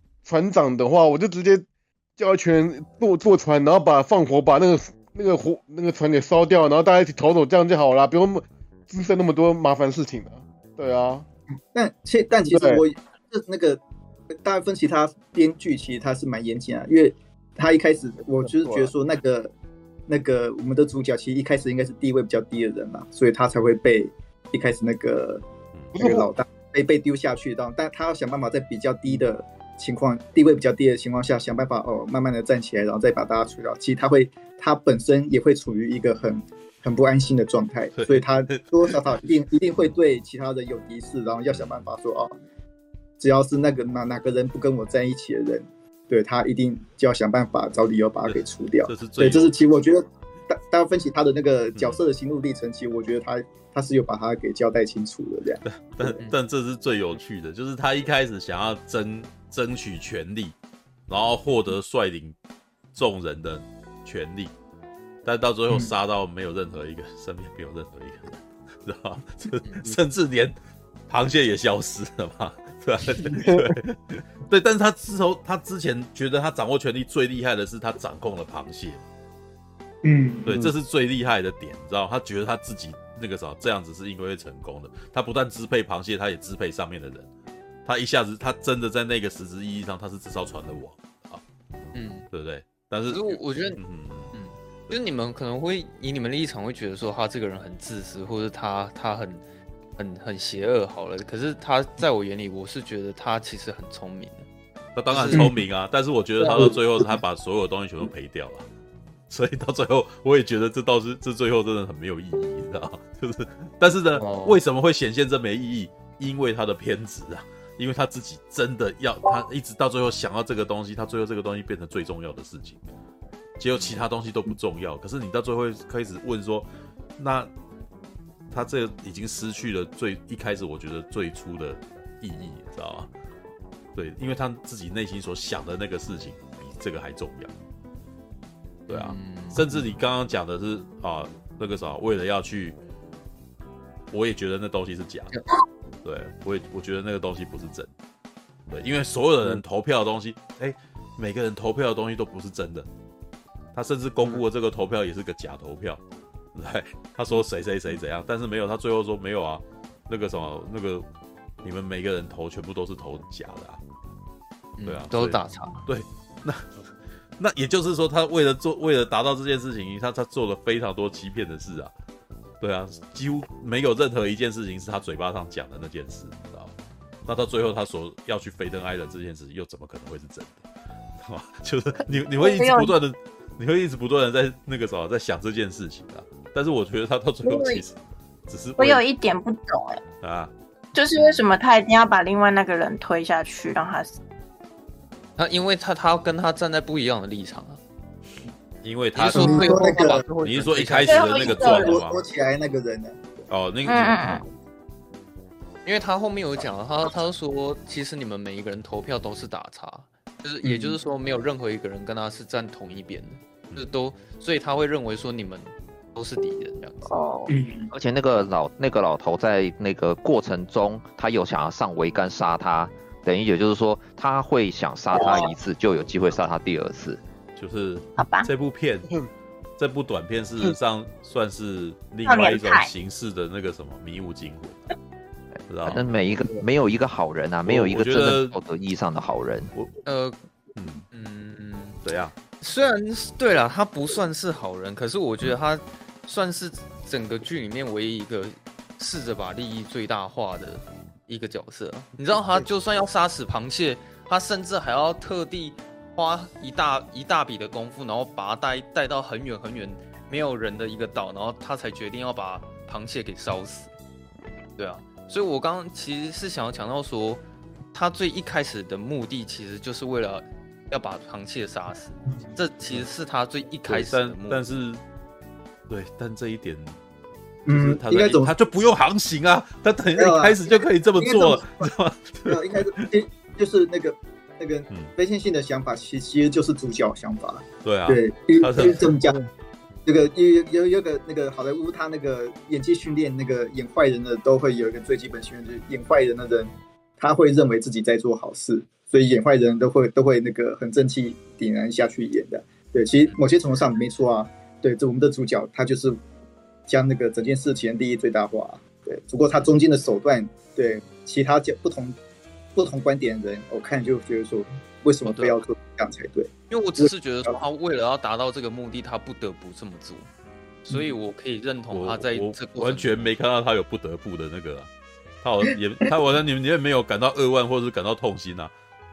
船长的话，我就直接叫一群人坐坐船，然后把放火把那个那个火那个船给烧掉，然后大家一起逃走，这样就好了，不用滋生那么多麻烦事情了。对啊，但其但其实我这那个大家分析他编剧，其实他是蛮严谨啊，因为他一开始我就是觉得说那个那个我们的主角其实一开始应该是地位比较低的人嘛，所以他才会被一开始那个那个老大被被丢下去，当但他要想办法在比较低的。情况地位比较低的情况下，想办法哦，慢慢的站起来，然后再把大家除掉。其实他会，他本身也会处于一个很很不安心的状态，所以他多多少少一定一定会对其他人有敌视，然后要想办法说哦，只要是那个哪哪个人不跟我在一起的人，对他一定就要想办法找理由把他给除掉。这是对，这是其实我觉得大大家分析他的那个角色的心路历程，其实我觉得他他是有把他给交代清楚的这样。但但这是最有趣的，就是他一开始想要争。争取权利，然后获得率领众人的权利，但到最后杀到没有任何一个身边没有任何一个人，知道吗？甚至连螃蟹也消失了嘛？对吧？对，对，但是他之后，他之前觉得他掌握权力最厉害的是他掌控了螃蟹，嗯，对，这是最厉害的点，你知道吗？他觉得他自己那个时候这样子是因为会成功的，他不但支配螃蟹，他也支配上面的人。他一下子，他真的在那个实质意义上，他是这艘船的王啊，嗯，对不对？但是，我我觉得，嗯嗯，就是你们可能会以你们的立场会觉得说，他这个人很自私，或者他他很很很邪恶好了，可是他在我眼里，我是觉得他其实很聪明的。他当然聪明啊，但是我觉得他到最后他把所有东西全都赔掉了，所以到最后我也觉得这倒是这最后真的很没有意义，你知道吗？就是，但是呢，为什么会显现这没意义？因为他的偏执啊，因为他自己真的要他一直到最后想要这个东西，他最后这个东西变成最重要的事情，结果其他东西都不重要。可是你到最后开始问说，那他这已经失去了最一开始我觉得最初的意义，你知道吗？对，因为他自己内心所想的那个事情比这个还重要。对啊，甚至你刚刚讲的是啊，那个啥，为了要去，我也觉得那东西是假的。对，我也我觉得那个东西不是真的，对，因为所有的人投票的东西，哎、欸，每个人投票的东西都不是真的，他甚至公布了这个投票也是个假投票，对，他说谁谁谁怎样，但是没有，他最后说没有啊，那个什么那个你们每个人投全部都是投假的啊，对啊，都是打叉，对，那那也就是说他为了做为了达到这件事情，他他做了非常多欺骗的事啊。对啊，几乎没有任何一件事情是他嘴巴上讲的那件事，你知道吗？那到最后他所要去飞登艾伦这件事，又怎么可能会是真的？啊，就是你你会一直不断的，你会一直不断的在那个时候在想这件事情啊。但是我觉得他到最后其实只是我有一点不懂哎啊，就是为什么他一定要把另外那个人推下去让他死？他因为他他要跟他站在不一样的立场啊。因为他说那个，你是说一开始的那个状吗？躲起来那个人呢？哦，那个，因为他后面有讲，他他说，其实你们每一个人投票都是打叉，就是也就是说，没有任何一个人跟他是站同一边的，就是都，所以他会认为说你们都是敌人这样子。哦，而且那个老那个老头在那个过程中，他有想要上桅杆杀他，等于也就是说，他会想杀他一次，就有机会杀他第二次。就是好吧这部片，这部短片事实上算是另外一种形式的那个什么迷雾惊魂，知道吗？反正每一个没有一个好人啊，没有一个真的道德意义上的好人。我呃，嗯嗯嗯，怎样？虽然对了，他不算是好人，可是我觉得他算是整个剧里面唯一一个试着把利益最大化的一个角色。你知道，他就算要杀死螃蟹，他甚至还要特地。花一大一大笔的功夫，然后把他带带到很远很远没有人的一个岛，然后他才决定要把螃蟹给烧死。对啊，所以我刚刚其实是想要强调说，他最一开始的目的其实就是为了要把螃蟹杀死，这其实是他最一开始的目的。但但是，对，但这一点，嗯，他应该怎么他就不用航行啊？他等于一开始就可以这么做了，知道吗？没有，一开始就是那个。那个非线性的想法，其其实就是主角想法。对啊，对，就是这么讲。这个有有有个那个好莱坞，他那个演技训练，那个演坏人的都会有一个最基本训练，就是演坏人的人，他会认为自己在做好事，所以演坏人都会都会那个很正气凛然下去演的。对，其实某些程度上没错啊。对，这我们的主角他就是将那个整件事情的利益最大化。对，不过他中间的手段，对其他不同。不同观点的人，我看就觉得说，为什么非要做这样才对？因为我只是觉得说，他为了要达到这个目的，他不得不这么做，所以我可以认同他在这我完全没看到他有不得不的那个、啊，他好像也他好像你们你也没有感到扼腕或者是感到痛心啊？